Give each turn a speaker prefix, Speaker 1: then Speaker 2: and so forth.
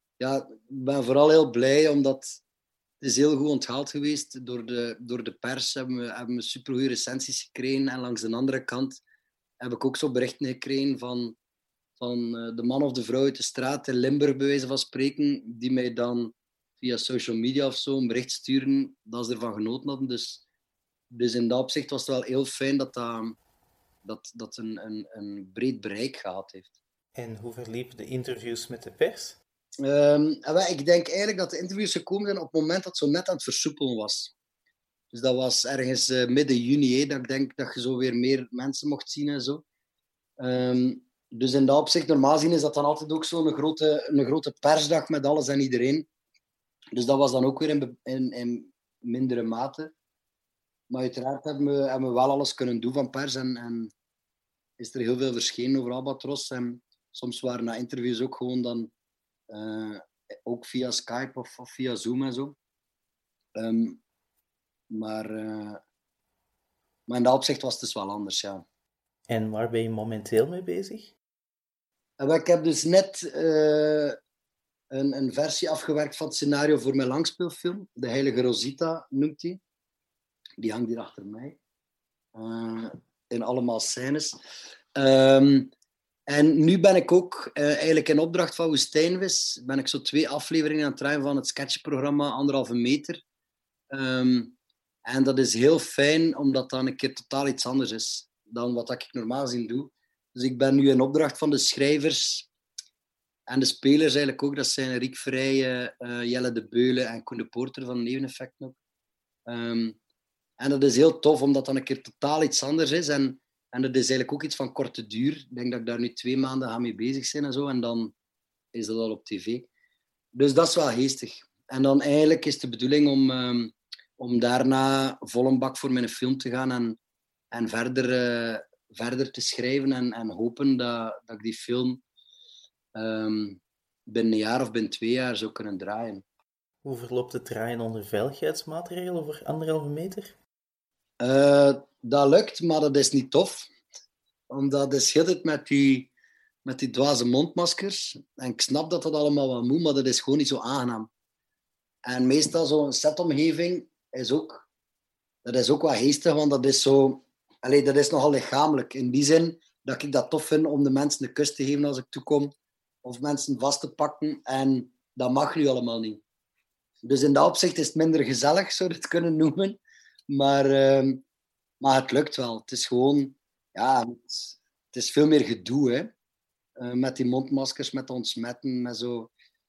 Speaker 1: Ja, ik ben vooral heel blij, omdat het is heel goed onthaald geweest door de, door de pers. Hebben we, hebben we supergoeie recensies gekregen. En langs de andere kant heb ik ook zo berichten gekregen van, van eh, de man of de vrouw uit de straat in Limburg, bij wijze van spreken, die mij dan via social media of zo een bericht sturen dat ze ervan genoten hadden. Dus, dus in dat opzicht was het wel heel fijn dat dat, dat, dat een, een, een breed bereik gehad heeft.
Speaker 2: En hoe verliepen de interviews met de pers?
Speaker 1: Um, ik denk eigenlijk dat de interviews gekomen zijn op het moment dat zo net aan het versoepelen was. Dus dat was ergens uh, midden juni, dat ik denk dat je zo weer meer mensen mocht zien en zo. Um, dus in dat opzicht, normaal gezien is dat dan altijd ook zo'n grote, een grote persdag met alles en iedereen. Dus dat was dan ook weer in, in, in mindere mate. Maar uiteraard hebben we, hebben we wel alles kunnen doen van pers. En, en is er heel veel verschenen over Albatros. En soms waren na interviews ook gewoon dan... Uh, ook via Skype of, of, via Zoom en zo. Um, maar, uh, maar in dat opzicht was het dus wel anders, ja.
Speaker 2: En waar ben je momenteel mee bezig?
Speaker 1: En ik heb dus net uh, een, een versie afgewerkt van het scenario voor mijn langspeelfilm. De Heilige Rosita noemt hij. Die hangt hier achter mij. In allemaal scènes. Um, en nu ben ik ook uh, eigenlijk in opdracht van Woestijnvis, ben ik zo twee afleveringen aan het draaien van het sketchprogramma Anderhalve Meter. Um, en dat is heel fijn, omdat dat een keer totaal iets anders is dan wat ik normaal zien doe. Dus ik ben nu in opdracht van de schrijvers en de spelers eigenlijk ook. Dat zijn Riek Vrijen, uh, Jelle de Beulen en Koen de Porter van Neveneffect ook. Um, en dat is heel tof, omdat dat een keer totaal iets anders is. En, en dat is eigenlijk ook iets van korte duur. Ik denk dat ik daar nu twee maanden aan mee bezig ben en zo. En dan is dat al op tv. Dus dat is wel geestig. En dan eigenlijk is de bedoeling om, um, om daarna vol een bak voor mijn film te gaan en, en verder, uh, verder te schrijven en, en hopen dat, dat ik die film um, binnen een jaar of binnen twee jaar zou kunnen draaien.
Speaker 2: Hoe verloopt het draaien onder veiligheidsmaatregelen over anderhalve meter?
Speaker 1: Uh, dat lukt, maar dat is niet tof. Omdat het schittert met die, met die dwaze mondmaskers. En ik snap dat dat allemaal wat moet, maar dat is gewoon niet zo aangenaam. En meestal zo'n setomgeving is ook, dat is ook wat geestig, want dat is zo... Allee, dat is nogal lichamelijk. In die zin dat ik dat tof vind om de mensen de kus te geven als ik toekom. Of mensen vast te pakken. En dat mag nu allemaal niet. Dus in dat opzicht is het minder gezellig, zou je het kunnen noemen. Maar, uh, maar het lukt wel. Het is gewoon, ja, het, het is veel meer gedoe. Hè? Uh, met die mondmaskers, met ontsmetten, met zo